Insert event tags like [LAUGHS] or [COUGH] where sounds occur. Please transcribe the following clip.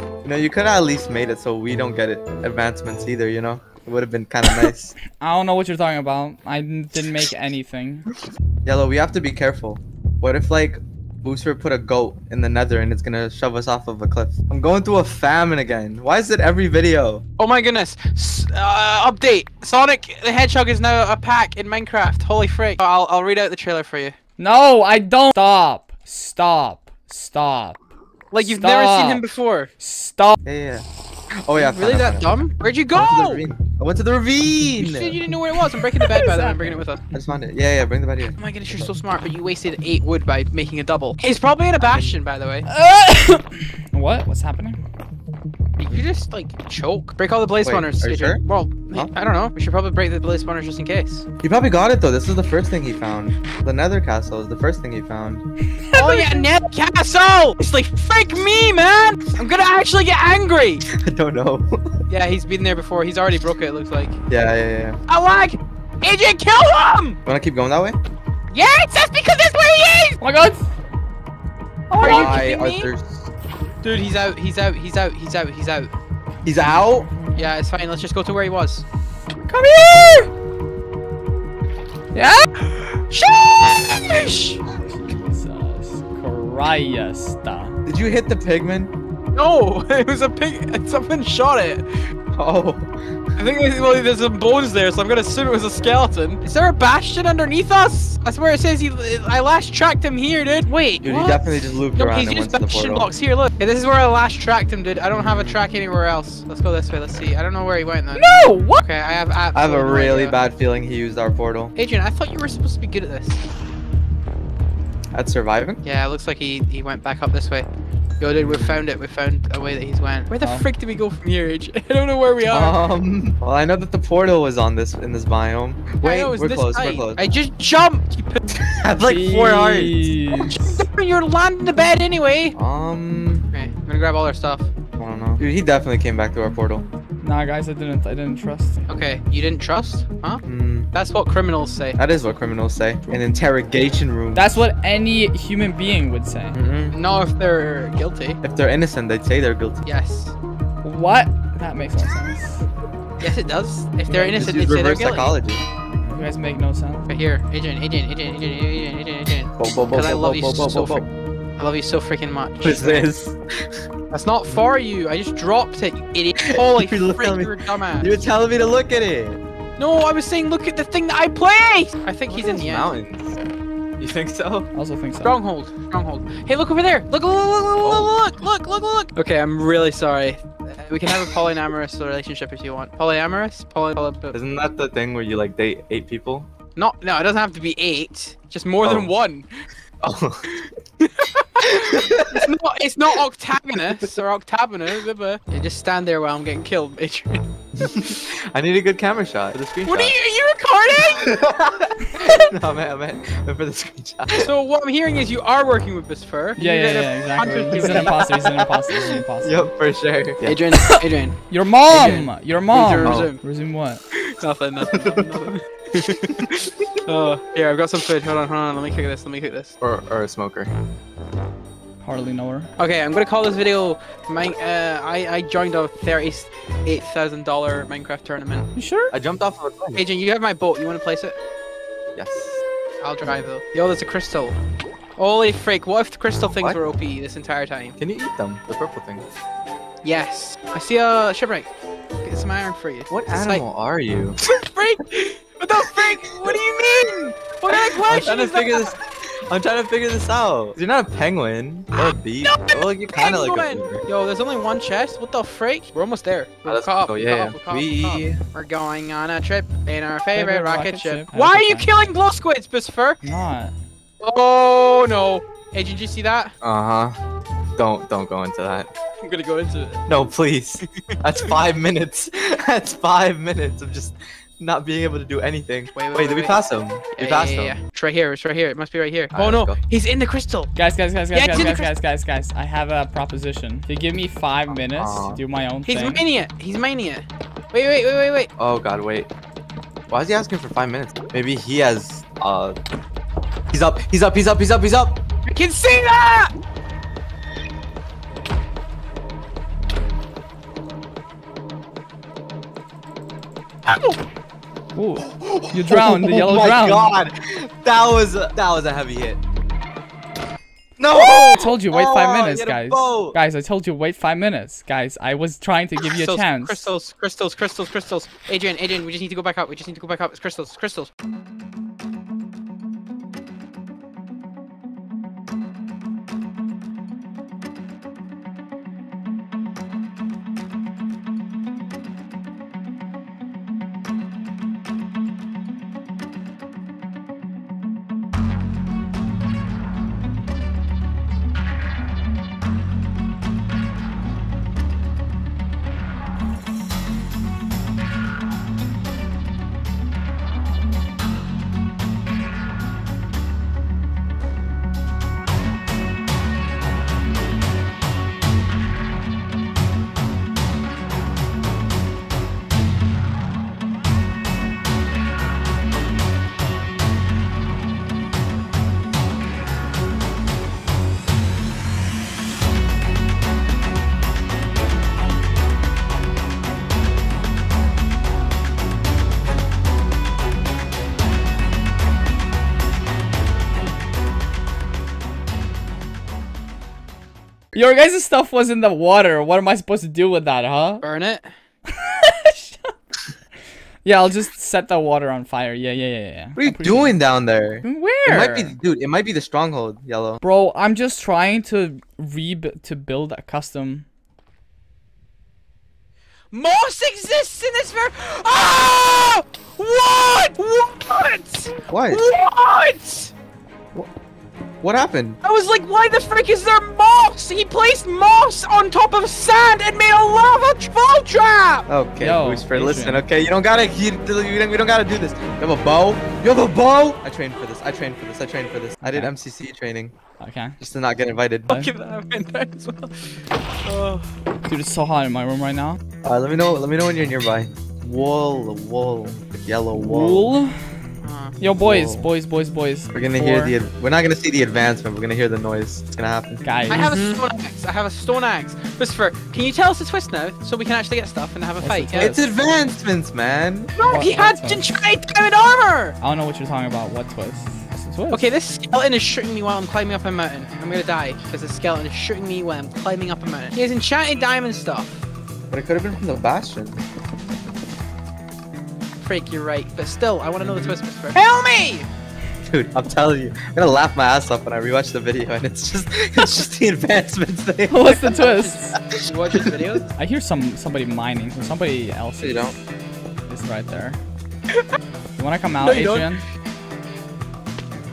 You know, you could have at least made it so we don't get it advancements either, you know? It would have been kind of [LAUGHS] nice. I don't know what you're talking about. I didn't make anything. Yellow, we have to be careful. What if like Boosfer put a goat in the nether and it's gonna shove us off of a cliff? I'm going through a famine again. Why is it every video? Oh my goodness. S- uh, update. Sonic the Hedgehog is now a pack in Minecraft. Holy frick. I'll, I'll read out the trailer for you. No, I don't. Stop. Stop. Stop. Like you've never seen him before. Stop. Yeah, yeah. yeah. Oh yeah. Really found it, I that found it. dumb? Where'd you I went to the go? I went to the ravine. You said you didn't know where it was. I'm breaking the bed by the way. I'm bringing it with us. I just found it. Yeah, yeah. Bring the bed here. Oh my goodness, you're so smart, but you wasted eight wood by making a double. He's probably in a bastion, by the way. [COUGHS] [COUGHS] what? What's happening? You just like choke. Break all the blaze Wait, spawners. are you sure? Well, Huh? I don't know. We should probably break the blaze spawners just in case. He probably got it though. This is the first thing he found. The Nether Castle is the first thing he found. [LAUGHS] oh yeah, Ned Castle! It's like frick me, man! I'm gonna actually get angry. [LAUGHS] I don't know. [LAUGHS] Yeah, he's been there before. He's already broke it. It looks like. yeah, yeah, yeah. I lag. Adrian, kill him! Wanna keep going that way? Yes, that's because that's where he is. Oh my god. Oh my Are you god. Why kidding are me? there? Dude, he's out. He's out. He's out. He's out. He's out. He's out. Yeah, it's fine. Let's just go to where he was. Come here. Yeah. Sheesh! Jesus Christ. Did you hit the pigman? No, [LAUGHS] it was a pig. Someone shot it. Oh. I think there's, well, there's some bones there, so I'm gonna assume it was a skeleton. Is there a bastion underneath us? That's where it says he. I last tracked him here, dude. Wait, Dude, what? he definitely just looped No, around he's and used went bastion portal. blocks here. Look, okay, this is where I last tracked him, dude. I don't have a track anywhere else. Let's go this way. Let's see. I don't know where he went then. No. What? Okay, I have. I have a really idea. bad feeling he used our portal. Adrian, I thought you were supposed to be good at this. At surviving? Yeah, it looks like he he went back up this way. Yo, dude, we found it. We found a way that he's went. Where the Oh. frick did we go from here, Adrian? [LAUGHS] I don't know where we are. Um. Well, I know that the portal was on this in this biome. I Wait, know, we're this close. height. We're close. I just jumped. [LAUGHS] I have like four hearts. You're landing the bed anyway. Um. Okay, I'm gonna grab all our stuff. I don't know. Dude, he definitely came back to our portal. Nah, guys, I didn't. I didn't trust. Okay, you didn't trust? Huh? Hmm. That's what criminals say. That is what criminals say. An interrogation room. That's what any human being would say. Mm-mm. Not if they're guilty. If they're innocent, they'd say they're guilty. Yes. What? That makes no sense. Yes, it does. If they're Just innocent, they'd say they're reverse guilty. psychology. You guys make no sense. Right here, Adrian, Adrian, Adrian, Adrian, Adrian, Adrian, Adrian. Bo- bo- bo- Because I love bo- you bo- bo- so bo- frick- I love you so freaking much. What is this? [LAUGHS] That's not for you. I just dropped it, you idiot. [LAUGHS] Holy you frick, you're dumbass. You were telling me to look at it. No, I was saying look at the thing that I placed. I think what he's in the mountains? End. You think so? I also think so. Stronghold. Stronghold. Hey, look over there. Look, look, look, oh. look, look, look, look. Okay, I'm really sorry. We can have a polyamorous relationship if you want. Polyamorous? Poly, poly Isn't that the thing where you like date eight people? Not, no, it doesn't have to be eight. Just more oh. than one. Oh. [LAUGHS] [LAUGHS] It's not, it's not octagonous or octagonous. but- Yeah, just stand there while I'm getting killed, bitch. I need a good camera shot for the screenshot. What are you, are you recording? [LAUGHS] no, I meant, I meant for the screenshot. so what I'm hearing is you are working with this fur. Yeah, yeah, yeah, exactly. He's an imposter. He's an imposter. He's an [LAUGHS] imposter. Yep, for sure. Yeah. Adrian, [LAUGHS] Adrian, Your mom. Adrian, Your mom. to Oh. resume. Resume what? nothing, nothing, nothing. Oh, here, I've got some food. Hold on, hold on. Let me cook this. Let me cook this. Or, or a smoker. Hardly know her. Okay, I'm gonna call this video. My, uh, I, I joined a thirty-eight thousand dollar Minecraft tournament. You sure? I jumped off of a cliff. Adrian, you have my boat. You want to place it? Yes. I'll drive though. Yo, there's a crystal. Holy freak! What if the crystal things What? were OP this entire time? Can you eat them? The purple things. Yes. I see a shipwreck. Get some iron for you. What It's like- animal are you? freak? What the freak? What do you mean? What kind of I'm trying to is that? figure this. I'm trying to figure this out. You're not a penguin or a bee. [GASPS] No, well, you kind of like a Penguin! bird. Yo, there's only one chest. What the freak? We're almost there. Oh, We're let's caught up. go. we're Yeah, caught we're caught we're caught. We. We're going on a trip in our favorite, Favorite rocket, rocket ship. ship. Why are you killing glow squids, Christopher? Not. Oh no. Hey, did you see that? Uh huh. Don't don't go into that. I'm gonna go into it. No, please. That's five minutes. [LAUGHS] That's five minutes of just not being able to do anything. Wait, wait, Wait, did we pass him? Yeah, we yeah, passed yeah, him. It's right here. It's right here. It must be right here. Alright, oh no, go. he's in the crystal. Guys, guys, guys, guys, Yeah, guys, guys, guys, guys, guys. I have a proposition. If you give me five minutes Aw. to do my own He's thing. mining it. He's mining it. Wait, wait, wait, wait, wait. Oh god, wait. Why is he asking for five minutes? Maybe he has. Uh. He's up. He's up. He's up. He's up. He's up. I can see that. Ooh, you [LAUGHS] oh drowned. The yellow oh my drowned. god, that was a, that was a heavy hit. No! I told you wait Oh, five minutes, you guys. boat. Guys, I told you wait five minutes, guys. I was trying to give you a crystals, chance. crystals, crystals, crystals, crystals. Adrian, Adrian, we just need to go back up. We just need to go back up. It's crystals, crystals. Your guys' stuff was in the water. What am I supposed to do with that, huh? [LAUGHS] Burn it. Yeah, I'll just set the water on fire. Yeah, yeah, yeah, yeah. What are you doing down there? Where? It might be, dude. It might be the stronghold, yellow. Bro, I'm just trying to re to build a custom. Moss exists in this ver- Ah! What? What? What? What? What happened? I was like, why the frick is there moss? He placed moss on top of sand and made a lava tr- fall trap. Okay, Yo, Boosfer, Adrian. listen. Okay, you don't gotta. You, you don't, we don't gotta do this. You have a bow. You have a bow. I trained for this. I trained for this. I trained for this. I did MCC training Okay. just to not get invited. Okay. Give that I went there as well. Oh. [SIGHS] Dude, it's so hot in my room right now. Alright, let me know. Let me know when you're nearby. Wool, wool, yellow wool. Wool. Yo, boys, Wool. boys, boys, boys. We're gonna hear the. ad- We're not gonna see the advancement. We're gonna hear the noise. It's gonna happen. guys. I have a mm-hmm. stone axe. I have a stone axe. Christopher, can you tell us the twist now so we can actually get stuff and have a What's fight? yeah? It's advancements, man. No, What- he had what's that? enchanted diamond armor. I don't know what you're talking about. What twist? What's the twist? Okay, this skeleton is shooting me while I'm climbing up a mountain. I'm gonna die because the skeleton is shooting me while I'm climbing up a mountain. He has enchanted diamond stuff. But it could have been from the bastion. Freak, you're right. But still, I want to know the twist, Christopher. Help me! Dude, I'm telling you, I'm gonna laugh my ass off when I rewatch the video, and it's just, it's just the advancements. They [LAUGHS] What's the twist? [LAUGHS] You watch his videos? I hear some somebody mining. Or somebody else You don't. is right there. [LAUGHS] You wanna come out, No, you don't.